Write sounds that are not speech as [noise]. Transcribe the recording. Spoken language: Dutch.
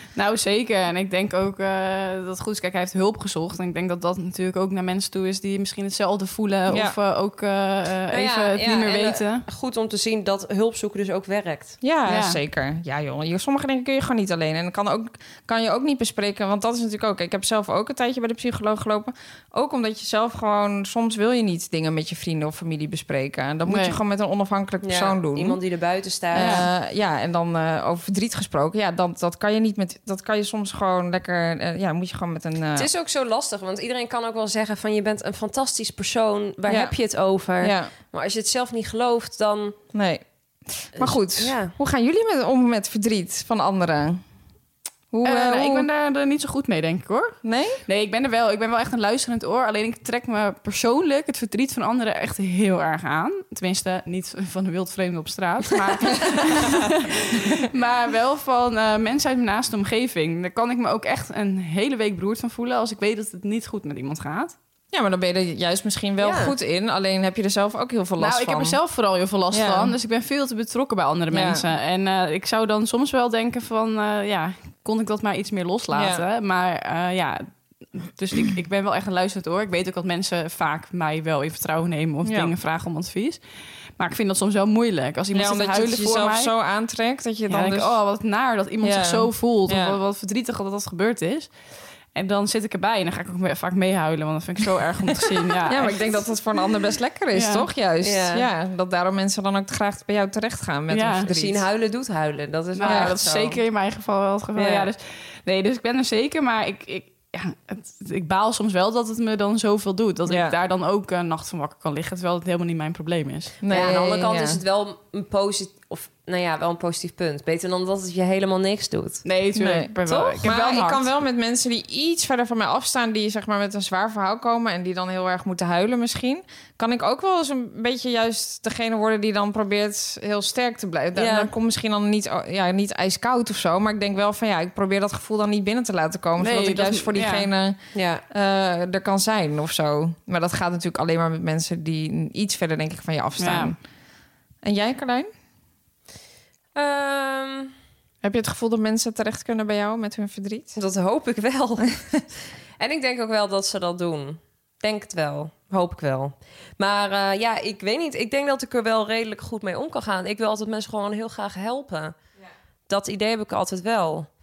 Nou, zeker. En ik denk ook eh, dat het goed is. Kijk, hij heeft hulp gezocht. En ik denk dat dat natuurlijk ook naar mensen toe is die misschien hetzelfde voelen. Ja. Of eh, ook eh, eh, Nou ja, even het ja, niet en, meer eh, weten. Goed om te zien dat hulp zoeken dus ook werkt. Ja, Ja. zeker. Ja, joh. Je- Sommige dingen kun je gewoon niet alleen. En dan kan, ook, kan je ook niet bespreken. Want dat is natuurlijk ook. Ik heb zelf ook een tijdje bij de psycholoog gelopen. Ook omdat je zelf gewoon. Soms wil je niet dingen met je vrienden of familie bespreken. En dat moet Nee. je gewoon met een onafhankelijk persoon Ja, doen. Iemand die er buiten staat. Ja, ja en dan eh, over verdriet gesproken. Ja, dat, dat kan je niet met. Dat kan je soms gewoon lekker. eh, ja, moet je gewoon met een. eh, Het is ook zo lastig, want iedereen kan ook wel zeggen van je bent een fantastisch persoon. Waar Ja. heb je het over? ja, Maar als je het zelf niet gelooft, dan nee. Maar goed, ja. hoe gaan jullie met, om met verdriet van anderen? Hoe, Eh, eh, nou, ik hoe- ben daar eh, niet zo goed mee, denk ik hoor. Nee? [laughs] Nee, ik ben er wel. Ik ben wel echt een luisterend oor. Alleen ik trek me persoonlijk het verdriet van anderen echt heel erg aan. Tenminste, niet van de wildvreemde op straat. Maar, [laughs] maar wel van eh, mensen uit mijn naaste omgeving. Daar kan ik me ook echt een hele week beroerd van voelen... als ik weet dat het niet goed met iemand gaat. Ja, maar dan ben je er juist misschien wel Ja. goed in. Alleen heb je er zelf ook heel veel last nou, ik van. heb er zelf vooral heel veel last Ja. van. Dus ik ben veel te betrokken bij andere Ja. mensen. En eh, ik zou dan soms wel denken van... eh, ja, kon ik dat maar iets meer loslaten? Maar eh, ja... Dus ik, ik ben wel echt een luisterend oor. Ik weet ook dat mensen vaak mij wel in vertrouwen nemen... of Ja. dingen vragen om advies. Maar ik vind dat soms wel moeilijk. Als iemand Ja, zit te omdat je het huilen voor jezelf mij... zo aantrekt dat je Ja, dan. dan denk dus... ik, oh, wat naar dat iemand Ja. zich zo voelt. Ja. Of wat, wat verdrietig dat dat gebeurd is. En dan zit ik erbij en dan ga ik ook me- vaak meehuilen. Want dat vind ik zo erg om te [laughs] zien. Ja, Ja, maar ik denk dat dat voor een ander best lekker is, Ja. toch? Juist. Ja. Ja. dat daarom mensen dan ook graag bij jou terecht gaan met Ja. hun verdriet. zien huilen doet huilen. Dat is wel Nou, ja, echt dat is zo. zeker in mijn geval wel het geval. Ja. Ja. dus, nee, dus ik ben er zeker, maar ik, ik, ja, het- ik baal soms wel dat het me dan zoveel doet. Dat Ja. ik daar dan ook een nacht van wakker kan liggen, terwijl het helemaal niet mijn probleem is. Maar ja, aan de andere kant ja. is het wel een positief of nou ja, wel een positief punt. Beter dan dat het je helemaal niks doet. Nee, tuurlijk. tuurlijk. Ik Wel, ik heb maar wel een ik hart. kan wel met mensen die iets verder van mij afstaan... die zeg maar met een zwaar verhaal komen... en die dan heel erg moeten huilen misschien... kan ik ook wel eens een beetje juist degene worden... die dan probeert heel sterk te blijven. Dan, Ja. dan komt misschien dan niet, oh, ja, niet ijskoud of zo... maar ik denk wel van ja, ik probeer dat gevoel dan niet binnen te laten komen... Nee, zodat ik dat- juist voor ja. diegene Ja. eh, er kan zijn of zo. Maar dat gaat natuurlijk alleen maar met mensen... die iets verder denk ik van je afstaan. En jij, Carlijn? Ehm, Heb je het gevoel dat mensen terecht kunnen bij jou met hun verdriet? Dat hoop ik wel. en ik denk ook wel dat ze dat doen. Denk het wel. Hoop ik wel. Maar eh, ja, ik weet niet. Ik denk dat ik er wel redelijk goed mee om kan gaan. Ik wil altijd mensen gewoon heel graag helpen. Dat idee heb ik altijd wel.